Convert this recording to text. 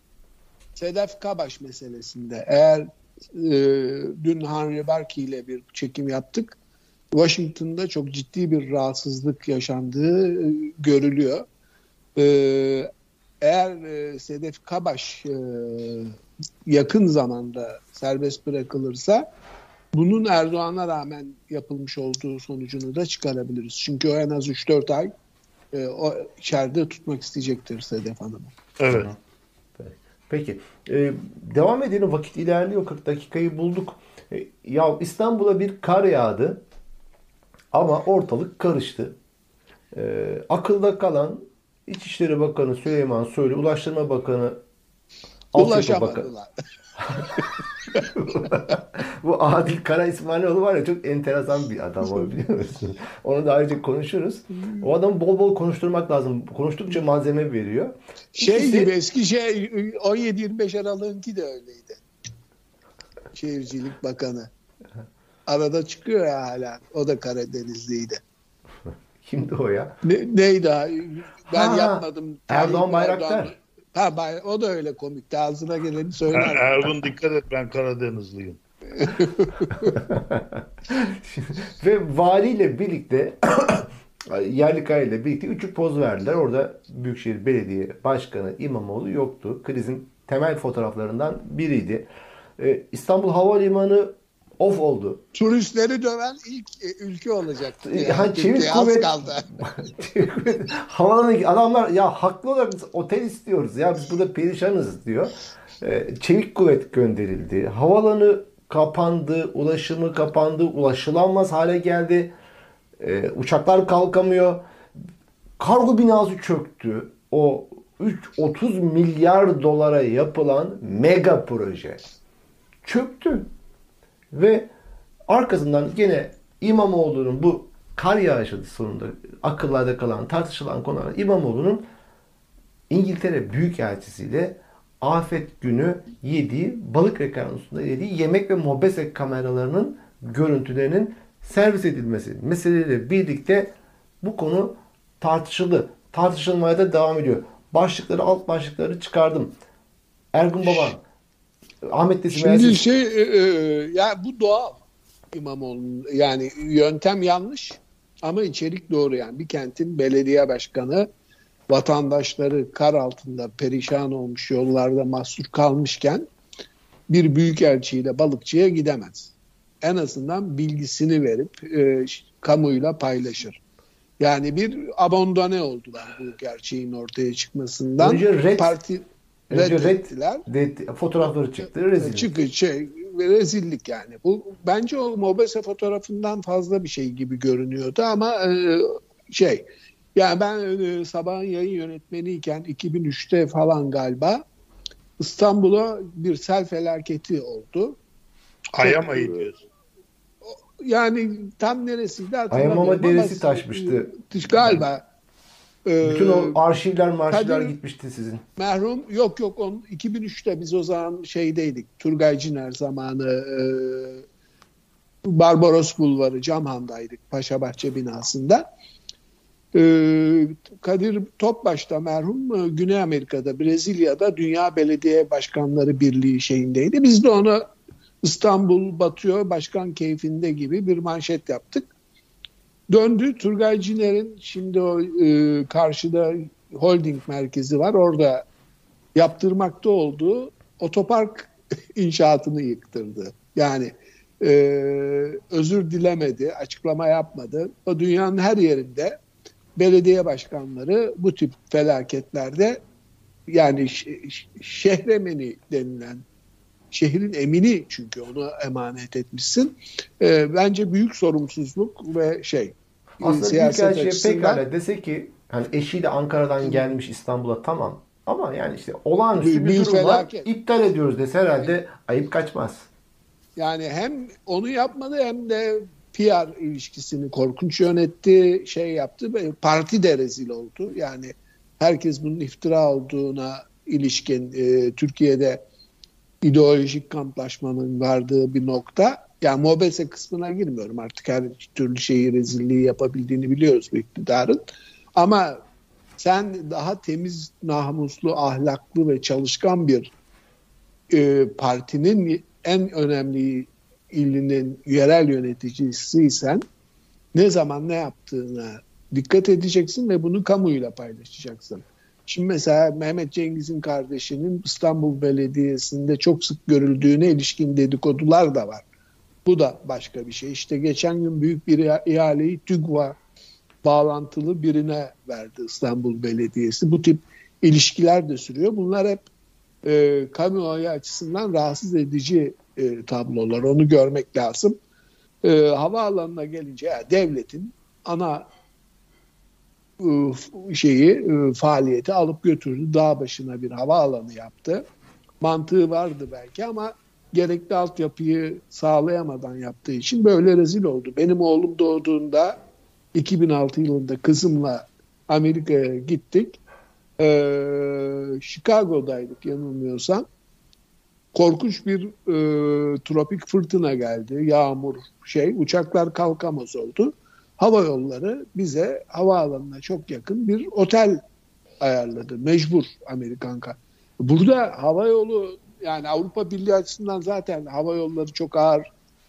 Sedef Kabaş meselesinde. Eğer e, dün Henry Barkey ile bir çekim yaptık. Washington'da çok ciddi bir rahatsızlık yaşandığı e, görülüyor. E, eğer e, Sedef Kabaş e, yakın zamanda serbest bırakılırsa bunun Erdoğan'a rağmen yapılmış olduğu sonucunu da çıkarabiliriz. Çünkü o en az 3-4 ay e, o içeride tutmak isteyecektir Sedef Hanım'ı. Evet. Peki. Ee, devam edelim. Vakit ilerliyor. 40 dakikayı bulduk. Ee, ya İstanbul'a bir kar yağdı. Ama ortalık karıştı. Ee, akılda kalan İçişleri Bakanı Süleyman Soylu, Ulaştırma Bakanı. Ulaşamadılar. Bu Adil Kara İsmailoğlu var ya çok enteresan bir adam o biliyor musun? Onu da ayrıca konuşuruz. O adamı bol bol konuşturmak lazım. Konuştukça malzeme veriyor. Şey İkisi- gibi eski şey 17-25 Aralık'ınki de öyleydi. Şehircilik Bakanı. Arada çıkıyor ya hala. O da Karadenizliydi. Kimdi o ya? Ne, neydi? Ben Ha, yapmadım. Erdoğan Bayraktar. Ha, Bay- o da öyle komikti. Ağzına geleni Er- söyler. Ergun dikkat et ben Karadenizliyim. Ve valiyle birlikte yerli ile birlikte üçü poz verdiler. Orada Büyükşehir Belediye Başkanı İmamoğlu yoktu. Krizin temel fotoğraflarından biriydi. Ee, İstanbul Havalimanı off oldu. Turistleri döven ilk e, ülke olacaktı. Yani Yani. çevik kuvvet- kaldı. Havalanı adamlar ya haklı olarak biz otel istiyoruz ya biz burada perişanız diyor. Ee, Çevik kuvvet gönderildi. Havalanı kapandı, ulaşımı kapandı, ulaşılamaz hale geldi. Ee, uçaklar kalkamıyor. Kargo binası çöktü. O 3 30 milyar dolara yapılan mega proje çöktü. Ve arkasından gene İmamoğlu'nun bu kar yağışı sonunda akıllarda kalan tartışılan konular İmamoğlu'nun İngiltere Büyükelçisi'yle afet günü yediği balık restoranında yediği yemek ve mobese kameralarının görüntülerinin servis edilmesi meseleleriyle birlikte bu konu tartışıldı. Tartışılmaya da devam ediyor. Başlıkları alt başlıkları çıkardım. Ergun Baban Ahmet Nesin Şimdi Ersiz- şey e, e, ya bu doğal İmamoğlu'nun yani yöntem yanlış ama içerik doğru yani bir kentin belediye başkanı vatandaşları kar altında perişan olmuş yollarda mahsur kalmışken bir büyükelçiyle balıkçıya gidemez. En azından bilgisini verip e, kamuyla paylaşır. Yani bir abondone oldular bu gerçeğin ortaya çıkmasından. Önce red- Parti Önce red- reddettiler. de- fotoğrafları çıktı. Rezil. Çıkı şey rezillik yani. Bu bence o Mobese fotoğrafından fazla bir şey gibi görünüyordu ama e, şey yani ben e, sabahın yayın yönetmeniyken 2003'te falan galiba İstanbul'a bir sel felaketi oldu. Ayamayı diyorsun. Yani tam neresiydi hatırlamıyorum. Ayamama ama- deresi taşmıştı. Galiba. E, Bütün o arşivler marşivler Kadir- gitmişti sizin. Merhum yok yok on 2003'te biz o zaman şeydeydik. Turgay Ciner zamanı e, Barbaros Bulvarı Camhan'daydık Paşabahçe binasında. E, Kadir Topbaş'ta merhum e, Güney Amerika'da Brezilya'da Dünya Belediye Başkanları Birliği şeyindeydi. Biz de onu İstanbul batıyor başkan keyfinde gibi bir manşet yaptık. Döndü Turgay Ciner'in şimdi o e, karşıda holding merkezi var. Orada yaptırmakta olduğu otopark inşaatını yıktırdı. Yani e, özür dilemedi, açıklama yapmadı. O dünyanın her yerinde belediye başkanları bu tip felaketlerde yani şehremeni denilen şehrin emini çünkü onu emanet etmişsin. E, bence büyük sorumsuzluk ve şey Aslında siyaset Büyükelçi'ye açısından- pekala dese ki hani eşiyle Ankara'dan gelmiş İstanbul'a tamam. Ama yani işte olağanüstü bir büyük durum var. felaket. İptal ediyoruz dese herhalde ayıp kaçmaz. Yani hem onu yapmadı hem de PR ilişkisini korkunç yönetti, şey yaptı. ve Parti de rezil oldu. Yani herkes bunun iftira olduğuna ilişkin e, Türkiye'de ideolojik kamplaşmanın vardığı bir nokta. Yani Mobese kısmına girmiyorum artık her türlü şeyi rezilliği yapabildiğini biliyoruz bu iktidarın. Ama sen daha temiz, namuslu, ahlaklı ve çalışkan bir e, partinin en önemli ilinin yerel yöneticisiysen ne zaman ne yaptığına dikkat edeceksin ve bunu kamuyla paylaşacaksın. Şimdi mesela Mehmet Cengiz'in kardeşinin İstanbul Belediyesi'nde çok sık görüldüğüne ilişkin dedikodular da var. Bu da başka bir şey. İşte geçen gün büyük bir ihaleyi TÜGVA bağlantılı birine verdi İstanbul Belediyesi. Bu tip ilişkiler de sürüyor. Bunlar hep e, kamuoyu açısından rahatsız edici e, tablolar. Onu görmek lazım. E, havaalanına gelince yani devletin ana şeyi e, faaliyeti alıp götürdü. Dağ başına bir havaalanı yaptı. Mantığı vardı belki ama gerekli altyapıyı sağlayamadan yaptığı için böyle rezil oldu. Benim oğlum doğduğunda 2006 yılında kızımla Amerika'ya gittik. Ee, Chicago'daydık yanılmıyorsam. Korkunç bir e, tropik fırtına geldi. Yağmur şey uçaklar kalkamaz oldu. Hava yolları bize havaalanına çok yakın bir otel ayarladı. Mecbur Amerikan. ka- Burada hava yolu yani Avrupa Birliği açısından zaten hava yolları çok ağır